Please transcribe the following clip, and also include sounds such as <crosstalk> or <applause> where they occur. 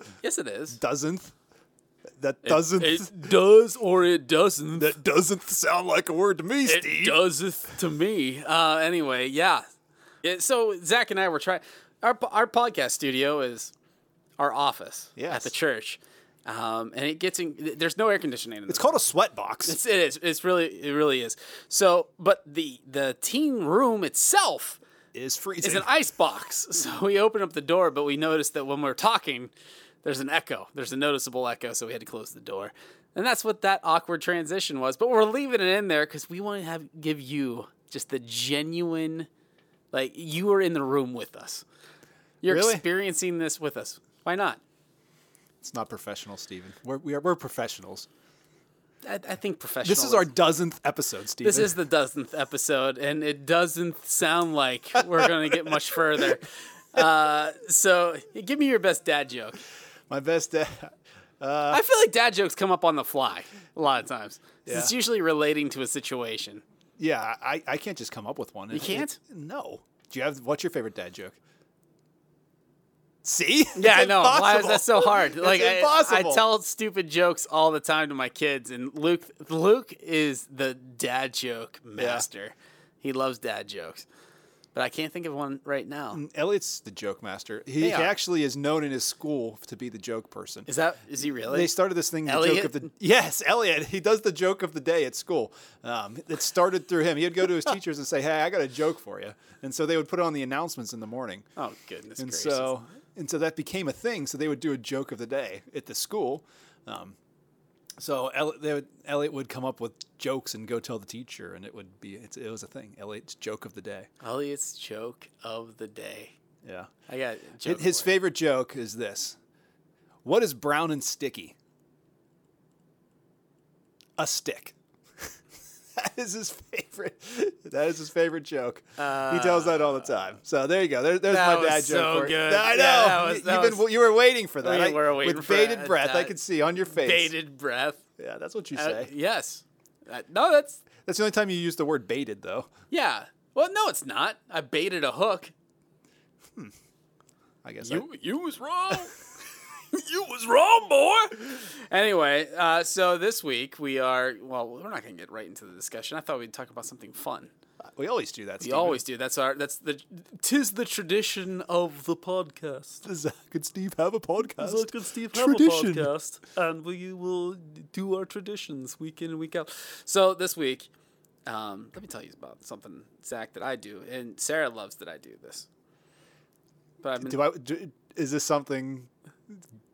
Yes, it is. Dozenth. That doesn't. It does or it doesn't. that doesn't sound like a word to me, It Steve. doesn't to me. Uh, anyway, yeah. It, so Zach and I were trying. Our po- our podcast studio is our office at Yes. the church, um, and it gets in. There's no air conditioning. In this It's called a sweat box. It's, it is. It's really. It really is. So, but the the teen room itself It's is freezing. an ice box. <laughs> So we open up the door, but we noticed that when we're talking, there's an echo. There's a noticeable echo, so we had to close the door. And that's what that awkward transition was. But we're leaving it in there because we want to have give you just the genuine, like you were in the room with us. You're Really? experiencing this with us. Why not? It's not professional, Steven. We're we are, we're professionals. I, I think professional. This is our dozenth episode, Steven. This is the dozenth episode, and it doesn't sound like we're going to get much further. <laughs> Uh, so, give me your best dad joke. my best. Day. <laughs> Uh, I feel like dad jokes come up on the fly a lot of times. 'Cause It's Yeah. usually relating to a situation. Yeah, I, I can't just come up with one. You can't? no. Do you have what's your favorite dad joke? See? <laughs> Yeah, It's I know. Why is impossible. that so hard? It's Like I, I impossible. tell stupid jokes all the time to my kids, and Luke Luke is the dad joke master. He loves dad jokes, but I can't think of one right now. Mm. Elliot's the joke master. He, he are. actually is known in his school to be the joke person. Is that is he really? They started this thing, the Elliot? joke of the <laughs> yes, Elliot. He does the joke of the day at school. Um, it started through him. He'd <laughs> go to his teachers and say, "Hey, I got a joke for you," and so they would put it on the announcements in the morning. oh goodness and gracious! so and so that became a thing. So they would do a joke of the day at the school. Um, so El- they would, Elliot would come up with jokes and go tell the teacher, and it would be it's, it was a thing. Elliot's joke of the day. Elliot's joke of the day. Yeah. I got a joke His for it. favorite joke is this: What is brown and sticky? A stick. <laughs> that is his favorite. That is his favorite joke. he tells that all the time. So there you go. There, there's Uh, that my was dad joke. so for you. good. I Yeah, know. that was- You- that You've been, was- you were waiting for that. We I- were waiting with for bated that- breath. I that- could see on your face. bated breath. Yeah, that's what you Uh, say. yes. Uh, no, that's That's the only time you use the word baited, though. yeah. Well, no, it's not. I baited a hook. I guess. I- You you was wrong. <laughs> you was wrong, boy. Anyway, uh, so this week we are well, we're not gonna get right into the discussion. I thought we'd talk about something fun. we always do that. We always do. That's our that's the tis the tradition of the podcast. Zach and uh, Steve have a podcast. Zach and Steve Tradition. have a podcast, and we will do our traditions week in and week out. So this week, um, let me tell you about something, Zach, that I do, and Sarah loves that I do this. But I've been Do I? Do, is this something?